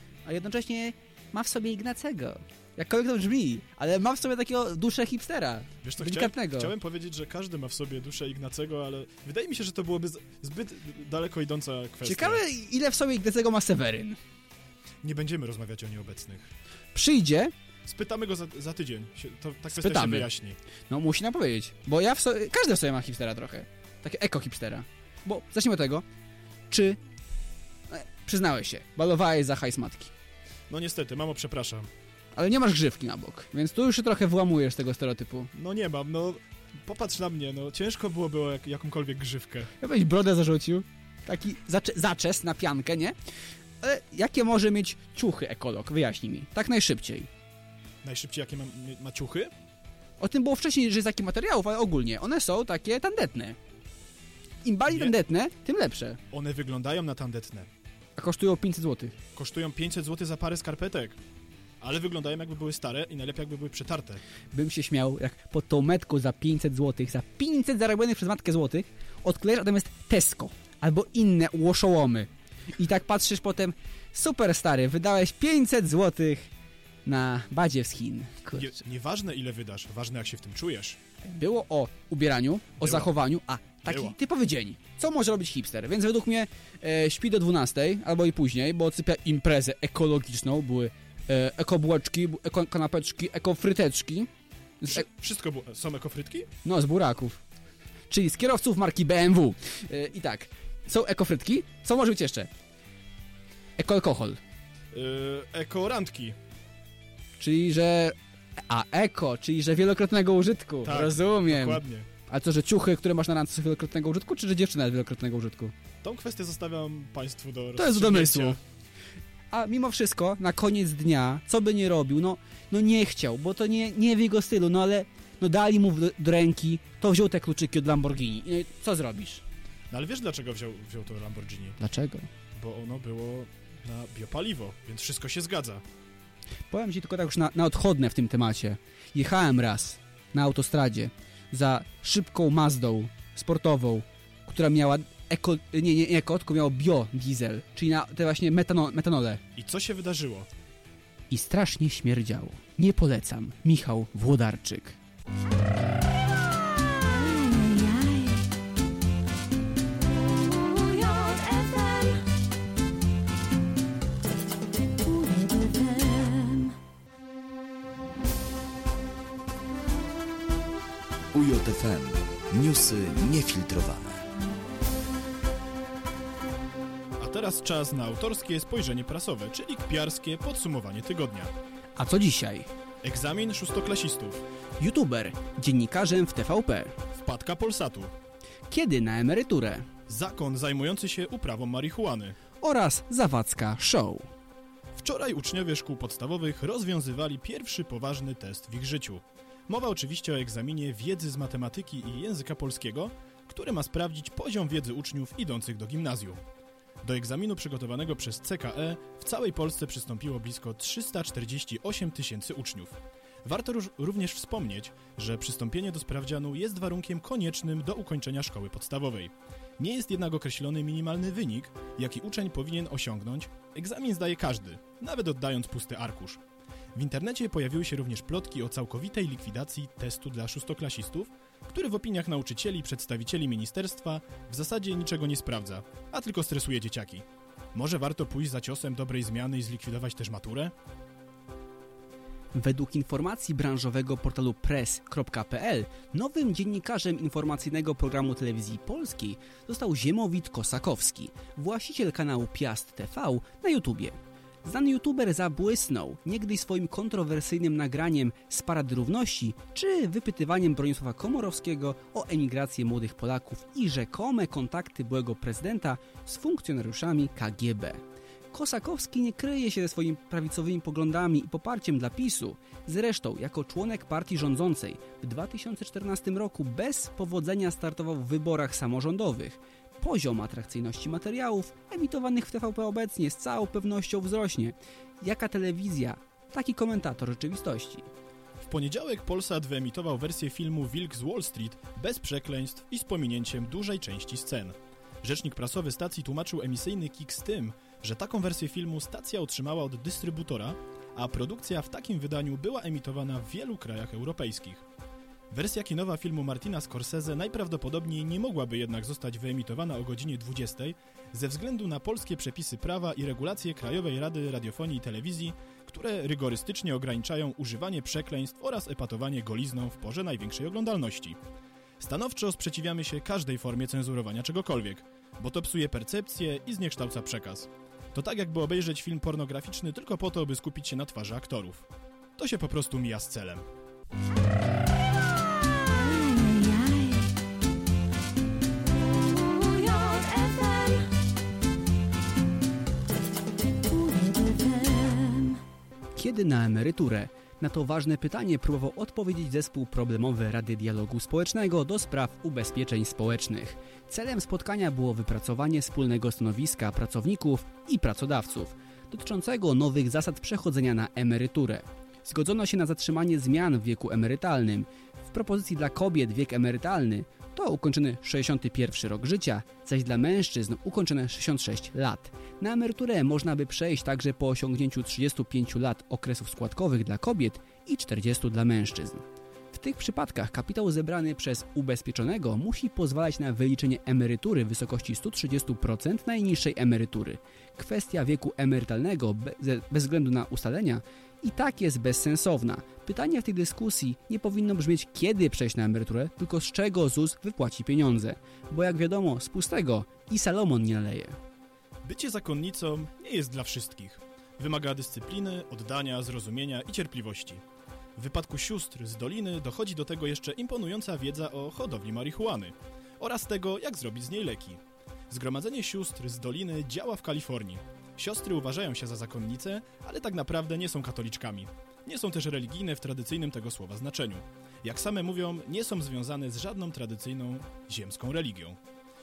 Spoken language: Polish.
a jednocześnie ma w sobie Ignacego. Jakkolwiek to brzmi, ale ma w sobie takiego duszę hipstera. Wiesz co, chciałem, chciałem powiedzieć, że każdy ma w sobie duszę Ignacego, ale wydaje mi się, że to byłoby zbyt daleko idąca kwestia. Ciekawe, ile w sobie Ignacego ma Seweryn. Nie będziemy rozmawiać o nieobecnych. Przyjdzie, Spytamy go za, za tydzień. Się, to, ta kwestia Spytamy. się wyjaśni. no musi nam powiedzieć, bo ja w sobie, każdy w sobie ma hipstera trochę. Takie eko-hipstera. Bo zacznijmy od tego, czy e, przyznałeś się, balowałeś za hajs matki. No niestety, mamo, przepraszam. Ale nie masz grzywki na bok, więc tu już się trochę włamujesz tego stereotypu. No nie mam, no popatrz na mnie, no ciężko byłoby o jak, jakąkolwiek grzywkę. Ja byś brodę zarzucił. Taki zacze zaczes na piankę, nie? Ale jakie może mieć ciuchy ekolog? Wyjaśnij mi. Tak najszybciej. Najszybciej jakie mam, ma ciuchy? O tym było wcześniej, że z jakich materiałów, ale ogólnie one są takie tandetne. Im bardziej tandetne, tym lepsze. One wyglądają na tandetne. A kosztują 500 zł. Kosztują 500 zł za parę skarpetek. Ale wyglądają jakby były stare i najlepiej jakby były przetarte. Bym się śmiał, jak pod tą metką za 500 zł, za 500 zarobionych przez matkę złotych, odklejesz, a tam jest Tesco albo inne łoszołomy. I tak patrzysz potem, super stary, wydałeś 500 zł na badzie z Chin. Nie, nieważne ile wydasz, ważne jak się w tym czujesz. Było o ubieraniu, o Było. zachowaniu, a taki Było. typowy dzień. Co może robić hipster? Więc według mnie e, śpi do 12 albo i później, bo odsypia imprezę ekologiczną, były e, ekobułeczki, bu- eko kanapeczki, ekofryteczki. Z, e, Wszy, wszystko było. Są ekofrytki? no, z buraków. Czyli z kierowców marki BMW. E, I tak, są ekofrytki. Co może być jeszcze? Ekoalkohol. Yy, ekorandki. Czyli, że... A, eko, czyli, że wielokrotnego użytku. Tak, Rozumiem. Dokładnie. A co, że ciuchy, które masz na randce są wielokrotnego użytku, czy że dziewczyna jest wielokrotnego użytku? Tą kwestię zostawiam Państwu do To jest rozstrzygnięcia. domysłu. A mimo wszystko, na koniec dnia, co by nie robił, no, no nie chciał, bo to nie, nie w jego stylu, no ale no dali mu do, do ręki, to wziął te kluczyki od Lamborghini. No i co zrobisz? No ale wiesz dlaczego wziął, wziął to Lamborghini? Dlaczego? Bo ono było na biopaliwo, więc wszystko się zgadza. Powiem ci tylko tak już na, na odchodne w tym temacie. Jechałem raz na autostradzie za szybką Mazdą sportową, która miała eko, nie, nie, eko, tylko miała biodiesel, czyli na te właśnie metano, metanole. I co się wydarzyło? I strasznie śmierdziało. Nie polecam. Michał Włodarczyk. Newsy niefiltrowane. A teraz czas na autorskie spojrzenie prasowe, czyli kpiarskie podsumowanie tygodnia. A co dzisiaj? Egzamin szóstoklasistów. YouTuber, dziennikarzem w TVP. Wpadka Polsatu. Kiedy na emeryturę? Zakon zajmujący się uprawą marihuany. Oraz Zawadzka Show. Wczoraj uczniowie szkół podstawowych rozwiązywali pierwszy poważny test w ich życiu. Mowa oczywiście o egzaminie wiedzy z matematyki i języka polskiego, który ma sprawdzić poziom wiedzy uczniów idących do gimnazjum. Do egzaminu przygotowanego przez CKE w całej Polsce przystąpiło blisko 348 tysięcy uczniów. Warto również wspomnieć, że przystąpienie do sprawdzianu jest warunkiem koniecznym do ukończenia szkoły podstawowej. Nie jest jednak określony minimalny wynik, jaki uczeń powinien osiągnąć. Egzamin zdaje każdy, nawet oddając pusty arkusz. W internecie pojawiły się również plotki o całkowitej likwidacji testu dla szóstoklasistów, który w opiniach nauczycieli i przedstawicieli ministerstwa w zasadzie niczego nie sprawdza, a tylko stresuje dzieciaki. Może warto pójść za ciosem dobrej zmiany i zlikwidować też maturę? Według informacji branżowego portalu press.pl nowym dziennikarzem informacyjnego programu telewizji polskiej został Ziemowit Kosakowski, właściciel kanału Piast TV na YouTubie. Znany youtuber zabłysnął niegdyś swoim kontrowersyjnym nagraniem z Parady Równości czy wypytywaniem Bronisława Komorowskiego o emigrację młodych Polaków i rzekome kontakty byłego prezydenta z funkcjonariuszami KGB. Kosakowski nie kryje się ze swoimi prawicowymi poglądami i poparciem dla PiSu. Zresztą, jako członek partii rządzącej w 2014 roku bez powodzenia startował w wyborach samorządowych. Poziom atrakcyjności materiałów emitowanych w TVP obecnie z całą pewnością wzrośnie. Jaka telewizja, taki komentator rzeczywistości. W poniedziałek Polsat wyemitował wersję filmu Wilk z Wall Street bez przekleństw i z pominięciem dużej części scen. Rzecznik prasowy stacji tłumaczył emisyjny kick z tym, że taką wersję filmu stacja otrzymała od dystrybutora, a produkcja w takim wydaniu była emitowana w wielu krajach europejskich. Wersja kinowa filmu Martina Scorsese najprawdopodobniej nie mogłaby jednak zostać wyemitowana o godzinie 20 ze względu na polskie przepisy prawa i regulacje Krajowej Rady Radiofonii i Telewizji, które rygorystycznie ograniczają używanie przekleństw oraz epatowanie golizną w porze największej oglądalności. Stanowczo sprzeciwiamy się każdej formie cenzurowania czegokolwiek, bo to psuje percepcję i zniekształca przekaz. To tak jakby obejrzeć film pornograficzny tylko po to, by skupić się na twarzy aktorów. To się po prostu mija z celem. Kiedy na emeryturę? Na to ważne pytanie próbował odpowiedzieć zespół problemowy Rady Dialogu Społecznego do spraw ubezpieczeń społecznych. Celem spotkania było wypracowanie wspólnego stanowiska pracowników i pracodawców dotyczącego nowych zasad przechodzenia na emeryturę. Zgodzono się na zatrzymanie zmian w wieku emerytalnym. W propozycji dla kobiet wiek emerytalny to ukończony 61 rok życia, zaś dla mężczyzn ukończone 66 lat. Na emeryturę można by przejść także po osiągnięciu 35 lat okresów składkowych dla kobiet i 40 dla mężczyzn. W tych przypadkach kapitał zebrany przez ubezpieczonego musi pozwalać na wyliczenie emerytury w wysokości 130% najniższej emerytury. Kwestia wieku emerytalnego bez względu na ustalenia i tak jest bezsensowna. Pytanie w tej dyskusji nie powinno brzmieć kiedy przejść na emeryturę, tylko z czego ZUS wypłaci pieniądze. Bo jak wiadomo, z pustego i Salomon nie naleje. Bycie zakonnicą nie jest dla wszystkich. Wymaga dyscypliny, oddania, zrozumienia i cierpliwości. W wypadku sióstr z Doliny dochodzi do tego jeszcze imponująca wiedza o hodowli marihuany oraz tego, jak zrobić z niej leki. Zgromadzenie sióstr z Doliny działa w Kalifornii. Siostry uważają się za zakonnice, ale tak naprawdę nie są katoliczkami. Nie są też religijne w tradycyjnym tego słowa znaczeniu. Jak same mówią, nie są związane z żadną tradycyjną ziemską religią.